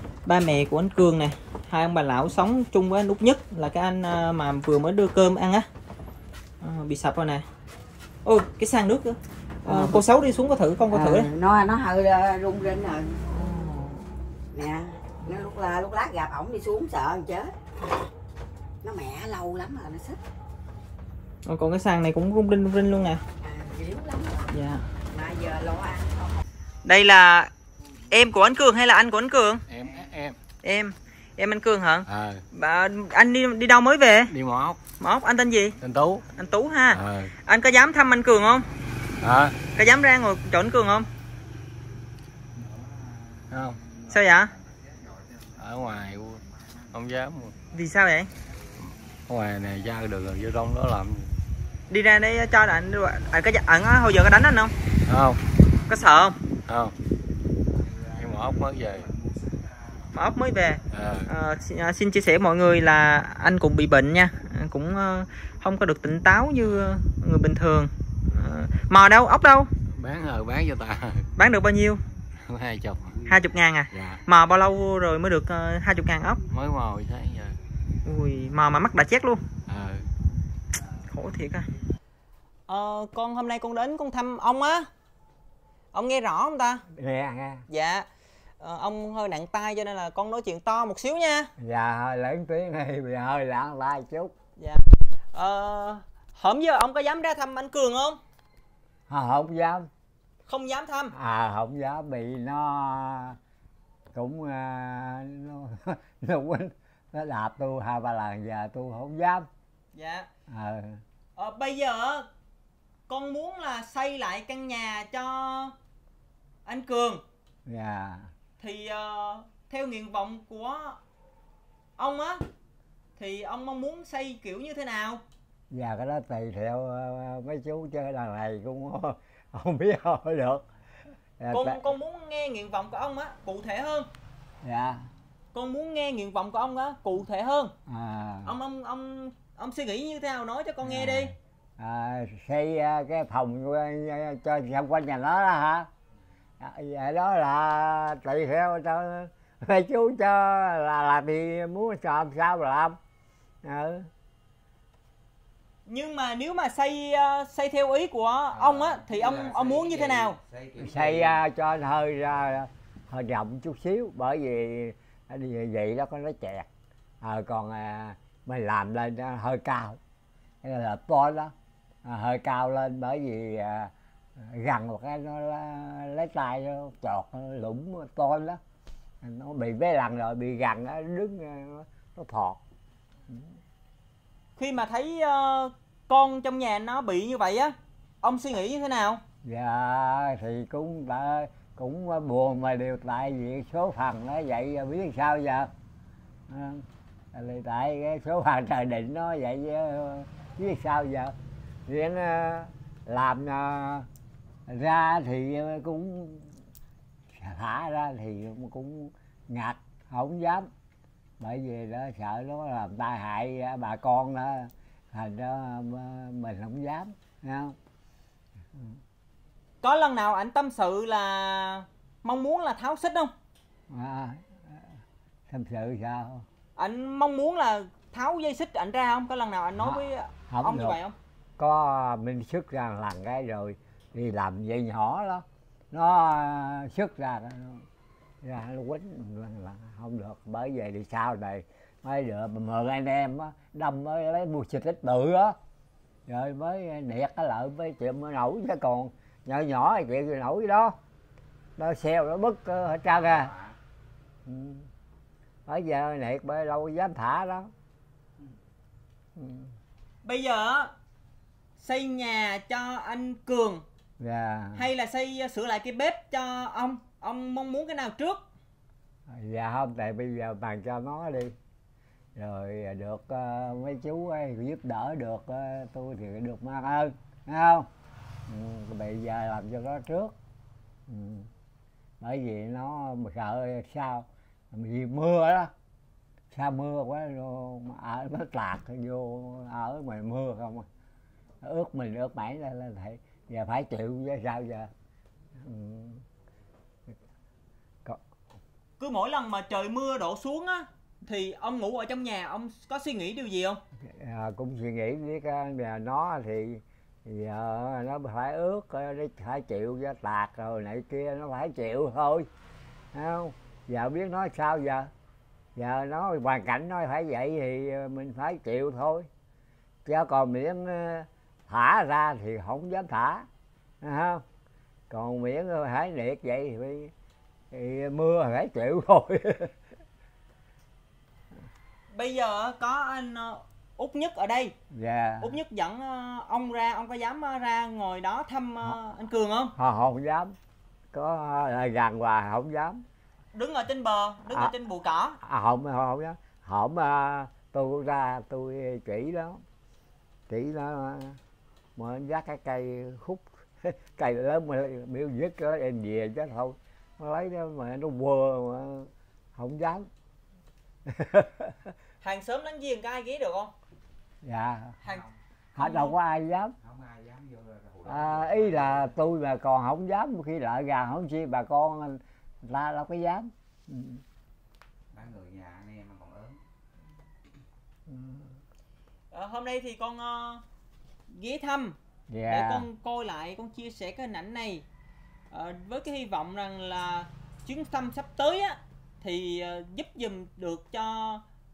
ba mẹ của anh cường nè hai ông bà lão sống chung với anh út nhất là cái anh ờ, mà vừa mới đưa cơm ăn á. Ờ, bị sập rồi nè. Ôi cái sàn nước nữa. Ờ, cô sáu đi xuống có thử con có thử đi nó nó hơi rung rinh rồi. Nè nó lúc la lúc lát gặp ổng đi xuống sợ anh chết. Nó mẹ lâu lắm rồi nó xích. Ờ, còn cái sàn này cũng rung rinh rung rinh luôn nè. À, lắm dạ. Mà giờ lo ăn không? Đây là em của anh cường hay là anh của anh cường? Em em. Em. Em anh cường hả? Ờ. Bà, anh đi đi đâu mới về? Đi móc mốt anh tên gì? Tên tú. Anh tú ha. Ờ. Anh có dám thăm anh cường không? Ờ có dám ra ngồi chỗ anh cường không? Không. Sao vậy ở ngoài không dám vì sao vậy? Ở ngoài này ra được rồi vô trong đó làm gì? đi ra đây cho anh anh có anh có hồi giờ có đánh anh không? Không. Có sợ không? Không. Em móc mới về. Mà ốc mới về. Xin, à, xin chia sẻ mọi người là anh cũng bị bệnh nha. Cũng không có được tỉnh táo như người bình thường. Ờ, mò đâu ốc đâu? Bán rồi bán cho ta. Bán được bao nhiêu hai chục. Hai chục ngàn à? Dạ. Mò bao lâu rồi mới được hai chục ngàn ốc? Mới mồi thế giờ. Ui mò mà mắt đã chét luôn. Ờ. Khổ thiệt à. Ờ, con hôm nay con đến con thăm ông á. Ông nghe rõ không ta? Nghe nghe. Dạ. Ờ, ông hơi nặng tay cho nên là con nói chuyện to một xíu nha. Dạ hơi lớn tiếng đi bị hơi lãng lai chút. Dạ. Ờ, hôm giờ ông có dám ra thăm anh cường không? À, không dám không dám thăm. À không dám bị nó cũng à, nó nó quýnh nó đạp tôi hai ba lần giờ tôi không dám. Dạ. Ờ. Ờ, bây giờ con muốn là xây lại căn nhà cho anh cường. Dạ. Thì ờ, theo nguyện vọng của ông á thì ông mong muốn xây kiểu như thế nào? Dạ cái đó tùy theo ờ, mấy chú chứ đằng này cũng không biết hỏi được. Dạ, con tại- con muốn nghe nguyện vọng của ông á cụ thể hơn. Dạ. Con muốn nghe nguyện vọng của ông á cụ thể hơn. À, ông ông ông ông suy nghĩ như thế nào nói cho con nghe đi. À, xây à, cái phòng của- cho xung quanh nhà nó đó hả? À, vậy đó là tùy theo cho chú cho là làm thì muốn làm sao là làm. Ừ. nhưng mà nếu mà xây ờ, xây theo ý của ông á thì ông ông muốn như thế nào? xây à, cho hơi ra hơi rộng chút xíu bởi vì vậy đó có nó chẹt. À, còn à, mình làm lên nó hơi cao. Cái là to đó à, hơi cao lên bởi vì à, gần một cái nó lấy tay nó chọt nó lũng to đó. Nó bị mấy lần rồi bị gần nó đứng nó thọt khi mà thấy uh, con trong nhà nó bị như vậy á ông suy nghĩ như thế nào? Dạ thì cũng đã cũng ờ, buồn mà điều tại vì số phận nó vậy ờ, biết sao giờ? À, thì tại cái số phận trời định nó vậy biết sao giờ? Riêng làm ra thì cũng thả ra thì cũng ngặt không dám bởi vì đó sợ nó làm tai hại bà con đó. Thành ra mình không dám nghe không? Có lần nào anh tâm sự là mong muốn là tháo xích không? À, tâm sự sao? Anh mong muốn là tháo dây xích ảnh ra không? Có lần nào anh nói Không, với không ông như được. vậy không? Có mình xuất ra lần cái rồi đi làm dây nhỏ đó. Nó à, xuất ra nó ra nó quýnh lần không được bởi vậy thì sau này mấy đứa mà mượn anh em á đâm mới lấy mua xịt ít bự á. Rồi mới nẹt cái lợi mới chuyện mới nổi chứ còn nhỏ nhỏ thì chuyện gì nổi đó. Nó xeo nó bứt ờ, hết trơn à. Ừ. bây giờ nẹt bởi lâu dám thả đó. Ừ. bây giờ xây nhà cho anh cường dạ. hay là xây sửa lại cái bếp cho ông ông mong muốn cái nào trước? Dạ không tại bây giờ bàn cho nó đi. Rồi à, được uh, mấy chú ấy giúp đỡ được uh, tôi thì được mang ơn thấy không? Ừ, bây giờ làm cho nó trước. Ừ. bởi vì nó sợ sao? Vì mưa đó. Sao mưa quá rồi ở nó lạc vô ở ngoài mưa không ướt mình ướt mãi lên lên thầy giờ phải chịu chứ sao giờ? Ừ cứ mỗi lần mà trời mưa đổ xuống á thì ông ngủ ở trong nhà ông có suy nghĩ điều gì không? À, cũng suy nghĩ với cái nhà nó thì giờ nó phải ướt ờ, nó phải chịu cho tạt rồi này kia nó phải chịu thôi. Thấy không? Giờ biết nói sao giờ? Giờ nó hoàn cảnh nó phải vậy thì ờ, mình phải chịu thôi. Chứ còn miễn ờ, thả ra thì không dám thả. Thấy không? Còn miễn hãy liệt vậy thì, thì mưa phải chịu thôi bây giờ có anh ờ, út nhất ở đây. Dạ. Út nhất dẫn ờ, ông ra ông có dám ờ, ra ngồi đó thăm ờ, anh cường không? Họ không dám. Có gần hoài không dám. Đứng ở trên bờ đứng ở À. trên bụi cỏ. À, không không dám. Hổm à, tôi ra tôi chỉ đó. Chỉ nó mà dắt cái cây khúc cây lớn mà biểu dứt đó em về chứ thôi lấy đó mà nó quơ mà không dám. Hàng xóm láng giềng có ai ghé được không? Dạ. Hàng họ đâu có ai dám. Không ai dám vô à, ý là tôi mà còn không dám khi lợi gà không chi bà con ta đâu có dám. Ừ. Người nhà anh em mà còn lớn. Ờ, hôm nay thì con ờ, ghé thăm. Để dạ con coi lại con chia sẻ cái hình ảnh này Ờ, với cái hy vọng rằng là chuyến thăm sắp tới á thì ờ, giúp dùm được cho